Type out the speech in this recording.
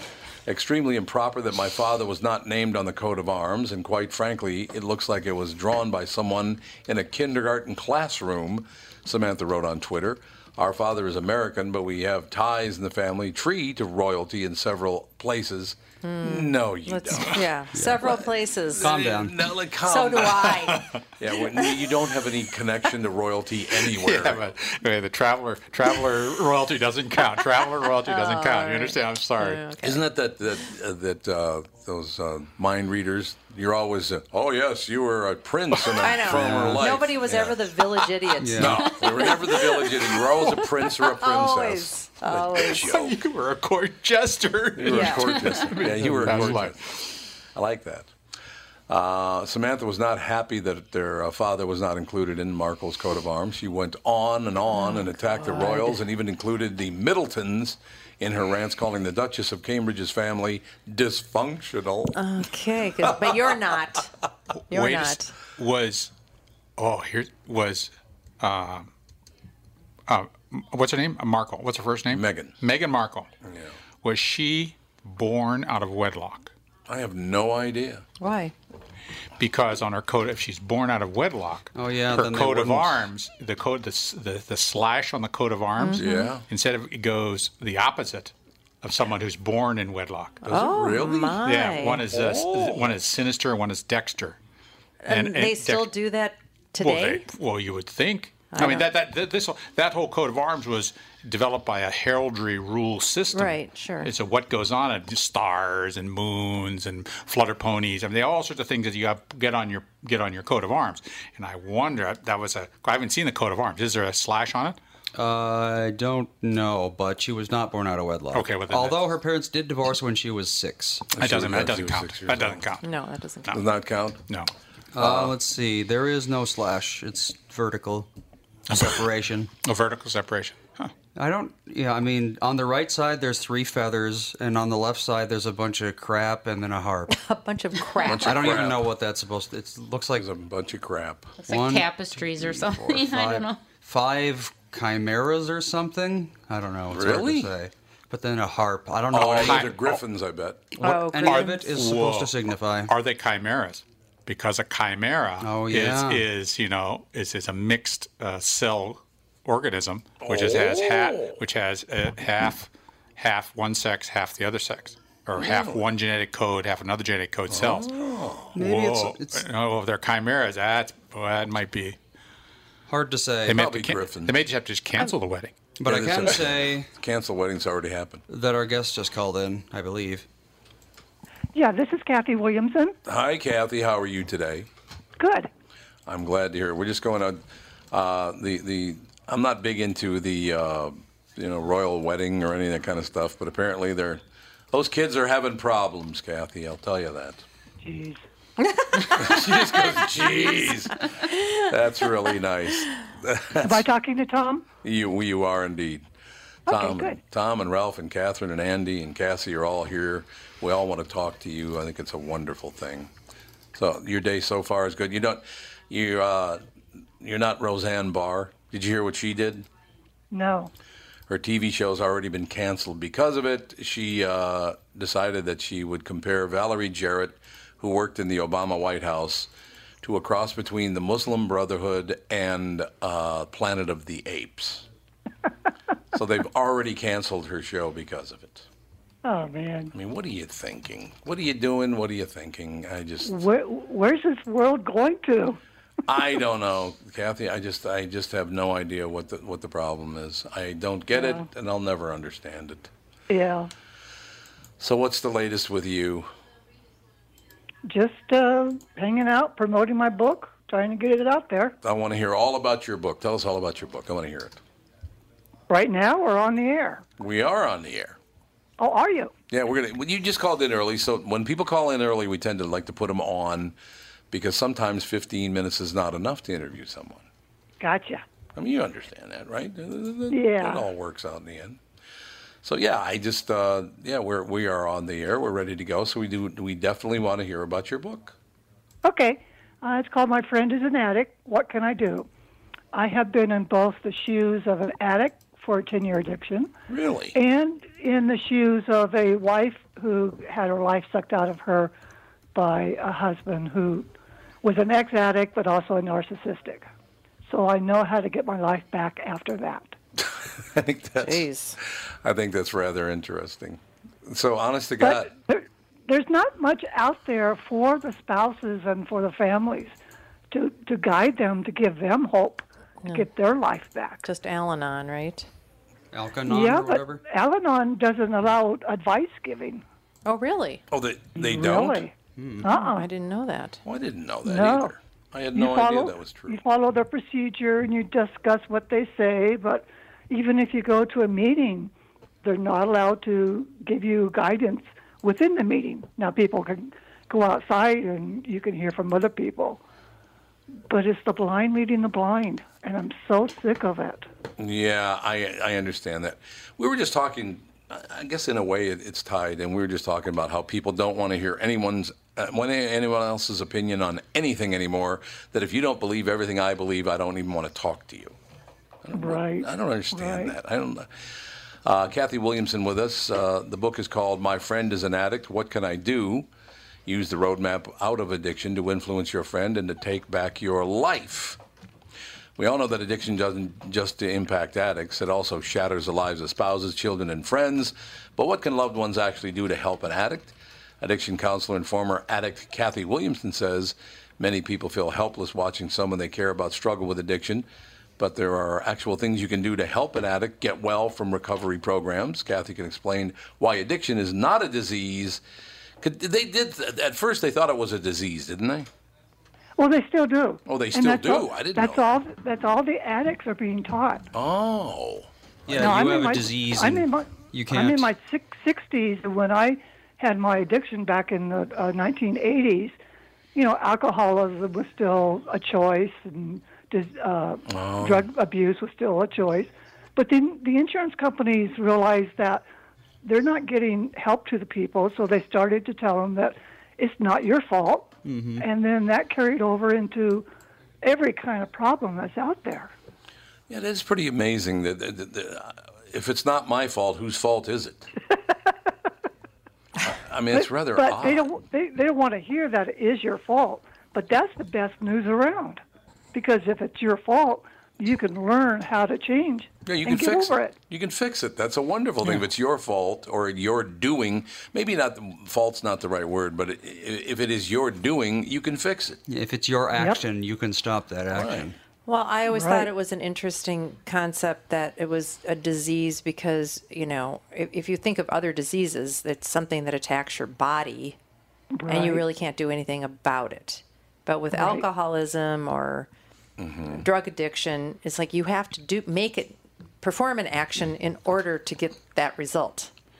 Extremely improper that my father was not named on the coat of arms, and quite frankly, it looks like it was drawn by someone in a kindergarten classroom, Samantha wrote on Twitter. Our father is American, but we have ties in the family tree to royalty in several places. Hmm. No, you Let's, don't. yeah, several places. Calm down. No, like, calm So do down. I. Yeah, when you don't have any connection to royalty anywhere. Yeah, but anyway, the traveler traveler royalty doesn't count. Traveler royalty doesn't count. You understand? I'm sorry. Isn't that that that, uh, that uh, those uh, mind readers? You're always, uh, oh yes, you were a prince in a I know. former life. Nobody was Yeah. ever the village idiot. No, we were never the village idiot. You were always a prince or a princess. Always. Always. Joke. You were a court jester. You were a Yeah. court jester. Yeah, you were a That's court like- jester. I like that. Uh, Samantha was not happy that their uh, father was not included in Markle's coat of arms. She went on and Oh, on and attacked the royals and even included the Middletons in her rants, calling the Duchess of Cambridge's family dysfunctional. Okay, 'cause- but you're not. You're Wait a not. s- was oh here was um, uh, what's her name? Markle. What's her first name? Meghan. Meghan Markle. Yeah. Was she born out of wedlock? I have no idea. Why? Because on her coat, if she's born out of wedlock, Oh, yeah, her then they coat of wouldn't. arms, the coat, the, s- the the slash on the coat of arms, Mm-hmm. Yeah. instead of it goes the opposite of someone who's born in wedlock. Oh, really? Oh. my. Yeah, one is uh, s- one is sinister, and one is Dexter. And they Dex- still do that Well, today? they, well, you would think. I, mean, that, that that this whole- that whole coat of arms was developed by a heraldry rule system, Right, sure. And so what goes on? And stars and moons and flutter ponies. I mean, they all sorts of things that you have, get on your get on your coat of arms. And I wonder that was a. I haven't seen the coat of arms. Is there a slash on it? Uh, I don't know, but she was not born out of wedlock. Okay, well, then although that's- her parents did divorce when she was six. That doesn't. was- That doesn't she was count. six years That doesn't count. No, that doesn't. Does not count. No. Uh, let's see. There is no slash. It's vertical separation. No vertical separation. Huh. I don't. Yeah, I mean, on the right side there's three feathers, and on the left side there's a bunch of crap and then a harp. A bunch of crap. Bunch of I don't crap. even know what that's supposed. to... It looks like It's a bunch of crap. It's like One, tapestries or something. four, I five- don't know. Five chimeras or something. I don't know. It's hard to Really? say. But then a harp. I don't know Oh, what these any, are griffins, I bet. oh, any of good. it is supposed Whoa. to signify. Are they chimeras? Because a chimera Oh, yeah. is, is you know is, is a mixed uh, cell organism, which is, has half which has uh, half half one sex, half the other sex, or half one genetic code, half another genetic code cells. Oh. Maybe it's- Whoa. it's- oh, if they're chimeras, that's well, that might be. Hard to say. They may, have Probably to can- griffins. they may just have to just cancel the wedding. Uh, But I Yeah, can that's a- say Cancel weddings already happened. that our guest just called in, I believe. Yeah, this is Kathy Williamson. Hi, Kathy. How are you today? Good. I'm glad to hear. it. We're just going to uh, the the. I'm not big into the uh, you know royal wedding or any of that kind of stuff, but apparently they're those kids are having problems, Kathy. I'll tell you that. Jeez. She just goes, "Jeez, that's really nice." Am I talking to Tom? You you are indeed. Tom, good. Tom and Ralph and Catherine and Andy and Cassie are all here. We all want to talk to you. I think it's a wonderful thing. So your day so far is good. You don't you uh, you're not Roseanne Barr. Did you hear what she did? No. Her TV show's already been canceled because of it. She uh, decided that she would compare Valerie Jarrett, who worked in the Obama White House, to a cross between the Muslim Brotherhood and uh, Planet of the Apes. so they've already canceled her show because of it. Oh man. I mean, what are you thinking? What are you doing? What are you thinking? I just, Where, where's this world going to? I don't know, Kathy. I just, I just have no idea what the what the problem is. I don't get it, and I'll never understand it. Yeah. So what's the latest with you? Just uh, hanging out, promoting my book, trying to get it out there. I want to hear all about your book. Tell us all about your book. I want to hear it. Right now, we're on the air. We are on the air. Oh, are you? Yeah, we're gonna. well, You just called in early, so when people call in early, we tend to like to put them on because sometimes 15 minutes is not enough to interview someone. Gotcha. I mean, you understand that, right? Yeah. It all works out in the end. So yeah, I just uh, yeah we're we are on the air. We're ready to go. So we do we definitely want to hear about your book. Okay. Uh, it's called My Friend is an Addict. What Can I Do? I have been in both the shoes of an addict for a 10 year addiction Really? and in the shoes of a wife who had her life sucked out of her by a husband who was an ex addict but also a narcissistic. So I know how to get my life back after that. I think that's Jeez. I think that's rather interesting. So honest to God, But there, there's not much out there for the spouses and for the families to, to guide them, to give them hope, to get their life back. Just Al Anon, right? Alkanon yeah, or whatever. but Al Anon doesn't allow advice giving. Oh, really? oh they they don't. Really? Uh-uh. I didn't know that. Well, I didn't know that No. either. I had You no follow- idea that was true. You follow their procedure and you discuss what they say, but even if you go to a meeting, they're not allowed to give you guidance within the meeting. Now, people can go outside and you can hear from other people, but it's the blind leading the blind, and I'm so sick of it. Yeah, I I understand that. We were just talking. I- I guess in a way it, it's tied, and we were just talking about how people don't want to hear anyone's uh, when anyone else's opinion on anything anymore. That if you don't believe everything I believe, I don't even want to talk to you. Right. I don't understand Right. that. I don't. know. Uh, Kathy Williamson with us. Uh, the book is called "My Friend Is an Addict. What Can I Do?" Use the roadmap out of addiction to influence your friend and to take back your life. We all know that addiction doesn't just impact addicts, it also shatters the lives of spouses, children, and friends. But what can loved ones actually do to help an addict? Addiction counselor and former addict Kathy Williamson says many people feel helpless watching someone they care about struggle with addiction, but there are actual things you can do to help an addict get well from recovery programs. Kathy can explain why addiction is not a disease. Could, they did at first they thought it was a disease, didn't they? Well, they still do. Oh, they And still that's do. all- I didn't That's know. all. That's all the addicts are being taught. Oh. Yeah, No, you I'm have in a my, disease. I'm and in my, you I'm can't. in my six- 60s, and when I had my addiction back in the uh, 1980s, you know, alcoholism was still a choice, and dis, uh, Oh. drug abuse was still a choice. But then the insurance companies realized that they're not getting help to the people, so they started to tell them that it's not your fault, Mm-hmm. Mm-hmm. and then that carried over into every kind of problem that's out there. Yeah, it is pretty amazing that, that, that- that, uh, if it's not my fault, whose fault is it? I- I mean, it's rather but odd. they don't they, they don't want to hear that it is your fault but that's the best news around because if it's your fault you can learn how to change yeah, you and can get fix over it. it. You can fix it. That's a wonderful thing. If it's your fault or your doing, maybe not the, fault's not the right word, but i- i- if it is your doing, you can fix it. if it's your action, you can stop that action. Well, I always Right. thought it was an interesting concept that it was a disease because, you know, if, if you think of other diseases, it's something that attacks your body and you Right. really can't do anything about it. But with Right. alcoholism or Mm-hmm. drug addiction, it's like you have to do make it perform an action in order to get that result.